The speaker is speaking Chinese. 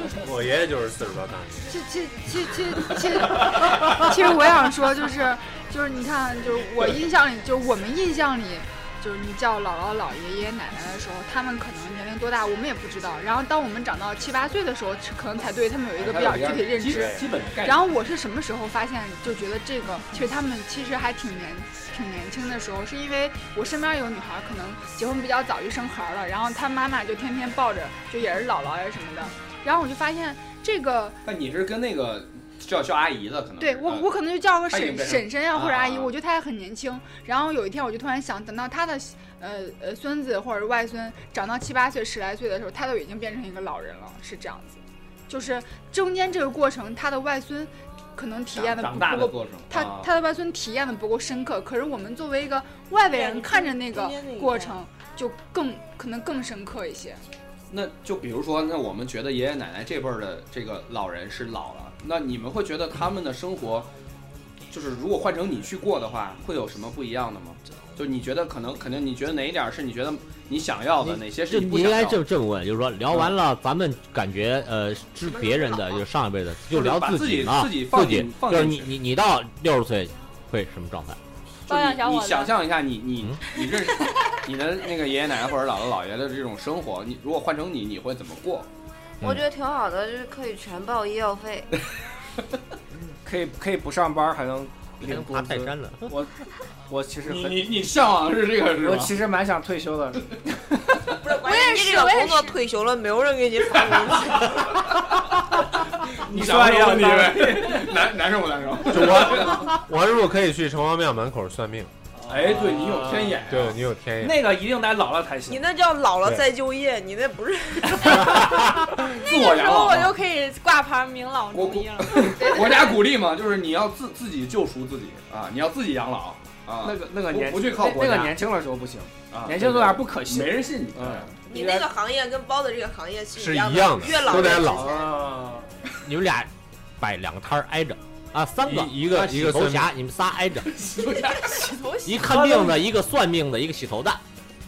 我爷爷就是四十多大，其其其其其，其实我想说就是就是你看就是我印象里就是我们印象里就是你叫姥姥姥爷爷爷奶奶的时候，他们可能年龄多大我们也不知道。然后当我们长到七八岁的时候，可能才对他们有一个哎比较具体的认知。基本概念。然后我是什么时候发现，就觉得这个其实他们其实还挺年挺年轻的时候，是因为我身边有女孩可能结婚比较早就生孩儿了，然后她妈妈就天天抱着，就也是姥姥呀什么的，然后我就发现这个但你是跟那个叫叫阿姨的，可能对是我呃我可能就叫个她已经婶变成婶婶呀或者阿姨，啊我觉得她还很年轻。然后有一天我就突然想，等到她的呃呃孙子或者外孙长到七八岁、十来岁的时候，她都已经变成一个老人了，是这样子。就是中间这个过程，她的外孙可能体验的长不大不的够过程，他啊他的外孙体验的不够深刻，可是我们作为一个外围人看着那个中间那一过段程，就更可能更深刻一些。那就比如说，那我们觉得爷爷奶奶这辈儿的这个老人是老了，那你们会觉得他们的生活，就是如果换成你去过的话，会有什么不一样的吗？就你觉得可能肯定，你觉得哪一点儿是你觉得你想要的，你哪些就是你你不应想该要的？这这么问，就是说聊完了，咱们感觉呃是别人的，就是上一辈的，就聊把自自己嘛，自自己放进放就是进你去你你到六十岁会什么状态？就包养小你伙你子想象一下你，嗯你你认识你的那个爷爷奶奶或者姥姥姥爷的这种生活，你如果换成你，你会怎么过？ 嗯我觉得挺好的，就是可以全报医药费。可以可以不上班还能领爬工泰资。山了，我我其实你很，你你向往是这个是我吧？其实蛮想退休的。我也是，这个工作退 休了，没有人给你发工资。你想问我问题呗，难难受不难受？就 我我如果可以去城隍庙门口算命，哎，对你有天眼、对，你有天眼， 那个一定得老了才你行。那叫老了再就业，你那不是自我然养后老我嘛，就可以挂牌明老 我中医了。国家鼓励嘛，就是你要自自己救赎自己啊，你要自己养老啊，那个那个不年不去靠国那家个年轻的时候不行，啊年轻有点不可信没。人信你。嗯你那个行业跟包的这个行业是是一样一样的越老都越得值老钱啊， 你们俩摆两个摊儿挨着啊，三个一一个啊洗一个头算侠，你们仨挨 着，头一看病的，一个算命的，一个洗头的，